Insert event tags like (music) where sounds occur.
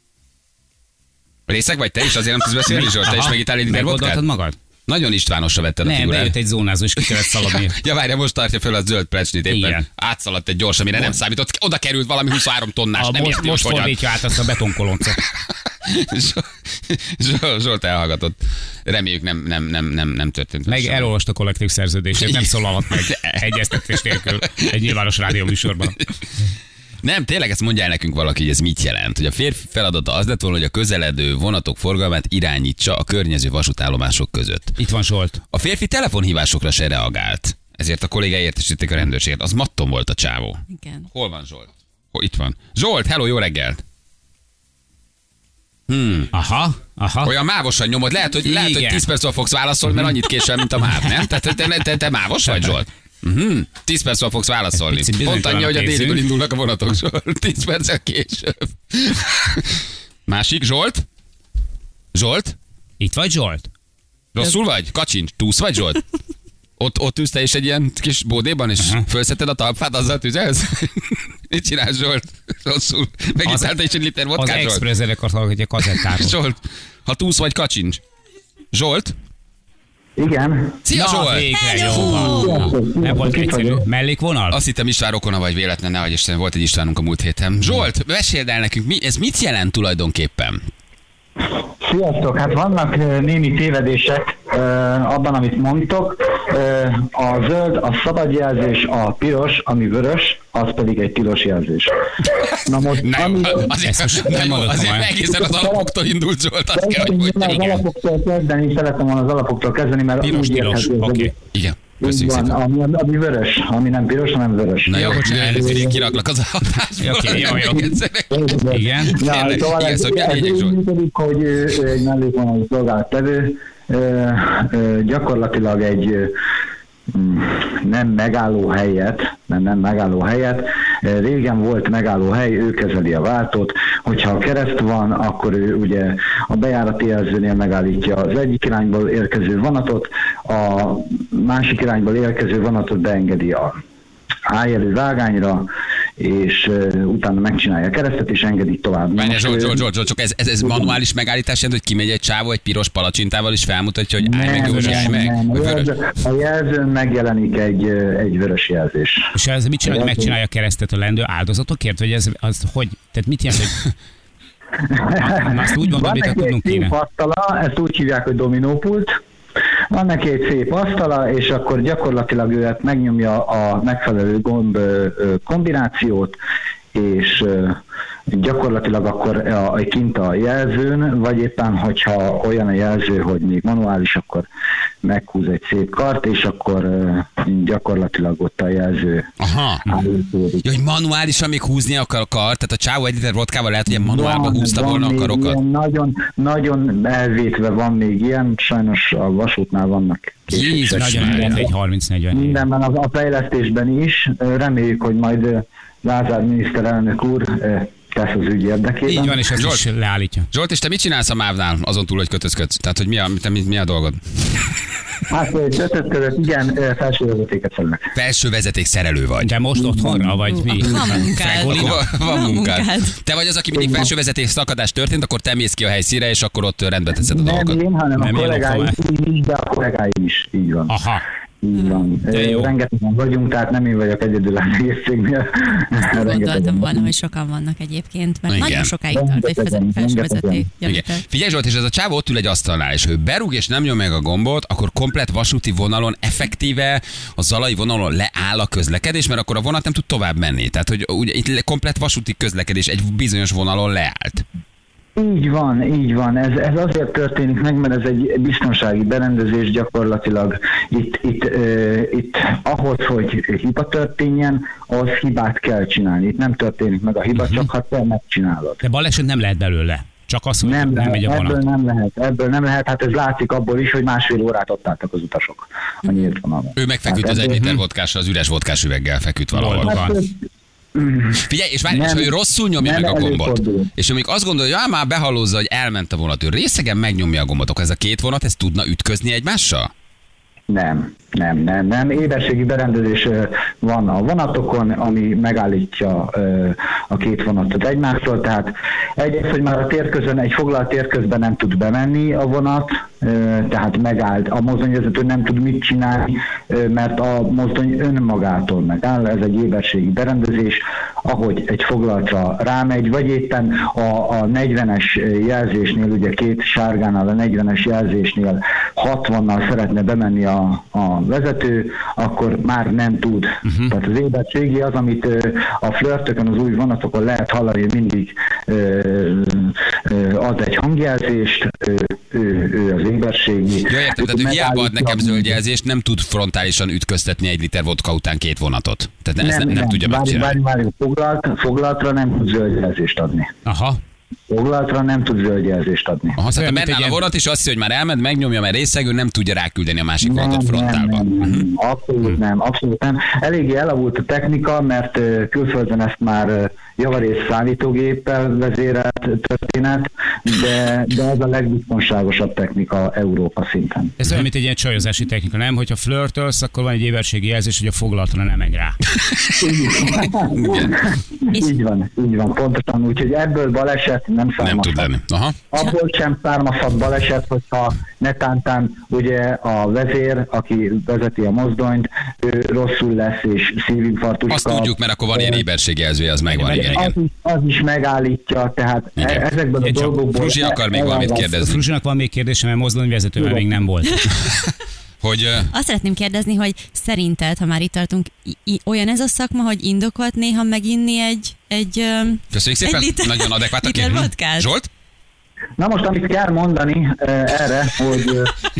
Részek vagy te is? Azért nem tudsz beszélni, Zsolt? Te is Aha, megittál egy liter vodkát? Megoldhatod magad? Nagyon Istvánosra vetted a Nem, figurát. bejött egy zónázó, és ki kellett (laughs) szaladni. Ja, várja, most tartja föl a zöld plecsnit éppen. Igen. Igen. Átszaladt egy gyors, amire nem számított. Oda került valami 23 tonnás. A nem most, érti, most hogy hogyan. (laughs) fordítja át azt a betonkoloncot. Zsolt, Zsolt elhallgatott. Reméljük nem, nem, nem, nem, nem történt. Meg semmi. elolvasta a kollektív szerződését, nem (laughs) szólalhat meg egyeztetés nélkül egy nyilvános rádió műsorban. Nem, tényleg ezt mondjál nekünk valaki, hogy ez mit jelent. Hogy a férfi feladata az lett volna, hogy a közeledő vonatok forgalmát irányítsa a környező vasútállomások között. Itt van Zsolt. A férfi telefonhívásokra se reagált. Ezért a kollégá értesítették a rendőrséget. Az matton volt a csávó. Igen. Hol van Zsolt? Hol, itt van. Zsolt, hello, jó reggelt! Aha, aha. Hmm. Olyan mávosan nyomod, lehet, hogy, lehet, hogy Igen. Mhm. 10 perc fogsz válaszolni, mert annyit később, mint a máv, nem? Tehát te, te, te mávos vagy, Zsolt? Mhm. 10 perc fogsz válaszolni. Egy picit Pont annyi, hogy a bizonytalan déliből készül. indulnak a vonatok, Zsolt. 10 perccel később. Másik, Zsolt? Zsolt? Itt vagy Zsolt? Rosszul vagy? Kacsincs? Túsz vagy, Zsolt? Ott, ott ülsz te is egy ilyen kis bódéban, és uh-huh. felszetted a talpfát, azzal tüzelsz? (laughs) Mit csinál Zsolt? Rosszul. Megiszállt te is egy liter Az vodkát, Zsolt? Express zenekart hallgatja kazettáról. Zsolt, ha túsz vagy, kacsincs. Zsolt? Igen. Szia, Zsolt! végre, Hello! jó van. Na, Nem volt Itt egyszerű. vagyok. Mellékvonal? Azt hittem István Rokona vagy véletlen, nehogy Isten, volt egy Istvánunk a múlt héten. Zsolt, meséld el nekünk, mi, ez mit jelent tulajdonképpen? Sziasztok! Hát vannak ö, némi tévedések ö, abban, amit mondtok. Ö, A zöld, a szabad jelzés, a piros, ami vörös, az pedig egy tilos jelzés. Na most, Na jó, ami... azért, Ezt most na nem jó, hallottam azért el. egészen az alapoktól indult Zsolt, azt kell, hogy Szeretném mondjam. volna az Igen. alapoktól kezdeni, szeretem volna az alapoktól kezdeni, mert Piros, úgy tilos. érthető, hogy- Oké. Igen, Így köszönjük van, szépen. ami, ami vörös, ami nem piros, hanem vörös. Na jó, Jó, bocsánat. elnézést, kiraklak az adásból. Oké, jó, jó. Még egyszer. Igen. Tényleg, igen, szóval mi a lényeg, Zsolt? működik, hogy ö, ö, egy mellékvonalú szolgáltevő ö, ö, gyakorlatilag egy ö, mm, nem megálló helyet, nem, nem megálló helyet, ö, régen volt megálló hely, ő kezeli a váltót, hogyha a kereszt van, akkor ő ugye a bejárati jelzőnél megállítja az egyik irányból érkező vonatot, a másik irányból érkező vonatot beengedi a álljelű vágányra, és ö, utána megcsinálja a keresztet, és engedi tovább. Menj, Most, Zsolt, ö, Zsolt, Zsolt, Zsolt, csak ez, ez, ez manuális megállítás jelent, hogy kimegy egy csávó egy piros palacsintával, és felmutatja, hogy állj meg, Józsi, állj meg. nem. Vagy A vörös. jelző- A jelzőn megjelenik egy, ö, egy vörös jelzés. És ez mit csinálja, hogy megcsinálja a keresztet a lendő áldozatokért, vagy ez az hogy? Tehát mit jelent, (laughs) hogy... Na, na, azt úgy mondom, amit neki tudnunk egy kéne. szép asztala, ezt úgy hívják, hogy dominópult. Van neki egy szép asztala, és akkor gyakorlatilag ő ezt megnyomja a megfelelő gomb ö, ö, kombinációt, és ö, gyakorlatilag akkor a, a- kint a jelzőn, vagy éppen, hogyha olyan a jelző, hogy még manuális, akkor meghúz egy szép kart, és akkor ö, gyakorlatilag ott a jelző Aha. Mhm. állítódik. Ja, hogy manuálisan még húzni akar a kar, tehát a csávó egy liter vodkával lehet, hogy ilyen manuálba Van, húzta van volna a még karokat. ilyen Nagyon, nagyon elvétve van még ilyen, sajnos a vasútnál vannak. késések. Jézus Nagyon Mária. mindent, egy 30-40 év. Mindenben a, a fejlesztésben is. Reméljük, hogy majd ö, Lázár miniszterelnök úr ö, tesz az ügy érdekében. Így van, és ezt Zsolt. is leállítja. Zsolt, és te mit csinálsz a mávnál, azon túl, hogy kötözködsz? Tehát, hogy mi a, te, mi, mi a dolgod? Hát ö, ötöt között igen, ö, felső vezetéket Hát szednek. Felső vezeték szerelő vagy. De most otthonra, vagy mi? Van munkád. Akkor Fregolina? van, van Van munkád. munkád. Te vagy az, aki mindig felső vezeték szakadás történt, akkor te mész ki a helyszíre, és akkor ott rendbe teszed a Nem dolgokat. én, hanem Nem a én, kollégáim Lófa. is, de a kollégáim is. Így van. Aha. Így van. De Ö, jó. Rengetegen vagyunk, tehát nem én vagyok egyedül az egész cégnél. Gondoltam Rengetegen volna, hogy sokan vannak egyébként, mert Igen. Igen. nagyon sokáig tart egy feze- Rengetegen, felső rengetegen. vezeték. Igen. javítás. Figyelj Zsolt, és ez a csávó ott ül egy asztalnál, és ha ő berúg és nem nyom meg a gombot, akkor komplet vasúti vonalon effektíve a zalai vonalon leáll a közlekedés, mert akkor a vonat nem tud tovább menni. Tehát, hogy ugye itt le- komplet vasúti közlekedés egy bizonyos vonalon leállt. Így van, így van. Ez, ez azért történik meg, mert ez egy biztonsági berendezés gyakorlatilag. Itt, itt, ö, itt ahhoz, hogy hiba történjen, az hibát kell csinálni. Itt nem történik meg a hiba, Mhm. csak ha te megcsinálod. De baleset nem lehet belőle. Csak az, hogy Nem, nem, lehet, megy a ebből vonat. nem lehet, ebből nem lehet, hát ez látszik abból is, hogy másfél órát ott álltak az utasok a nyílt vonalon. Ő megfeküdt Hát az egy ebből- liter vodkásra, az üres vodkás üveggel feküdt valahol. Boldog. Hát, van. Figyelj, és várj, Nem. és ha ő rosszul nyomja Nem meg a gombot, előfordul. és ő még azt gondolja, hogy ja, már behallózza, hogy elment a vonat, ő részegen megnyomja a gombot, akkor ez a két vonat, ez tudna ütközni egymással? Nem, nem, nem, nem. Éberségi berendezés ö, van a vonatokon, ami megállítja ö, a két vonatot egymástól. Tehát egyrészt, hogy már a térközön, egy foglalt térközben nem tud bemenni a vonat, ö, tehát megállt. A mozdonyvezető nem tud mit csinálni, ö, mert a mozdony önmagától megáll. Ez egy éberségi berendezés, ahogy egy foglaltra rámegy, vagy éppen a, a 40-es jelzésnél, ugye két sárgánál a 40-es jelzésnél 60-nal szeretne bemenni a, a vezető, akkor már nem tud. Mhm. Uh-huh. Tehát az ébertségi az, amit ö, a flörtökön, az új vonatokon lehet hallani, hogy mindig ö, ö, ad egy hangjelzést, ő, ő, ő az ébertségi. Ja, értem, tehát ő hiába ad nekem zöld jelzést, nem tud frontálisan ütköztetni egy liter vodka után két vonatot. Tehát nem, ezt nem, nem, nem tudja várj, megcsinálni. várj, várj, foglalt, foglaltra nem tud zöld jelzést adni. Aha. Foglalatra nem tud zöld jelzést adni. Aha, szóval Olyan, mint menne egy a ilyen- vonat, és azt hiszi, hogy már elment, megnyomja, mert részeg, ő nem tudja ráküldeni a másik vonatot frontálba. Nem, nem, nem, abszolút Mhm. nem, abszolút nem. Eléggé elavult a technika, mert ö, külföldön ezt már ö, javarész számítógéppel vezérelt történet, de, de ez a legbiztonságosabb technika Európa szinten. Mhm. Ez olyan, mint egy ilyen csajozási technika, nem? Hogyha flörtölsz, akkor van egy éberségi jelzés, hogy a foglalatra nem menj rá. (laughs) így van, így van, pontosan. Úgyhogy ebből baleset nem Nem tud származhat. lenni. Aha. Abból sem származhat baleset, hogyha netántán ugye a vezér, aki vezeti a mozdonyt, ő rosszul lesz és szívinfarktus Azt kap. tudjuk, mert akkor van ilyen éberségjelzője, az megvan, igen, az, igen. is, az is megállítja, tehát e- Igen. ezekben a Én csak- dolgokból... e- Fruzsi akar még valamit elválaszt. kérdezni, Fruzsinak van még kérdése, mert mozdonyvezető már még nem volt. hogy ö, Azt szeretném kérdezni, hogy szerinted, ha már itt tartunk, i- i- olyan ez a szakma, hogy indokolt néha meginni egy... egy öm, köszönjük szépen, Egy liter- nagyon adekvát a liter kérdés. vodkát. Zsolt? Na most, amit kell mondani e, erre, hogy (laughs)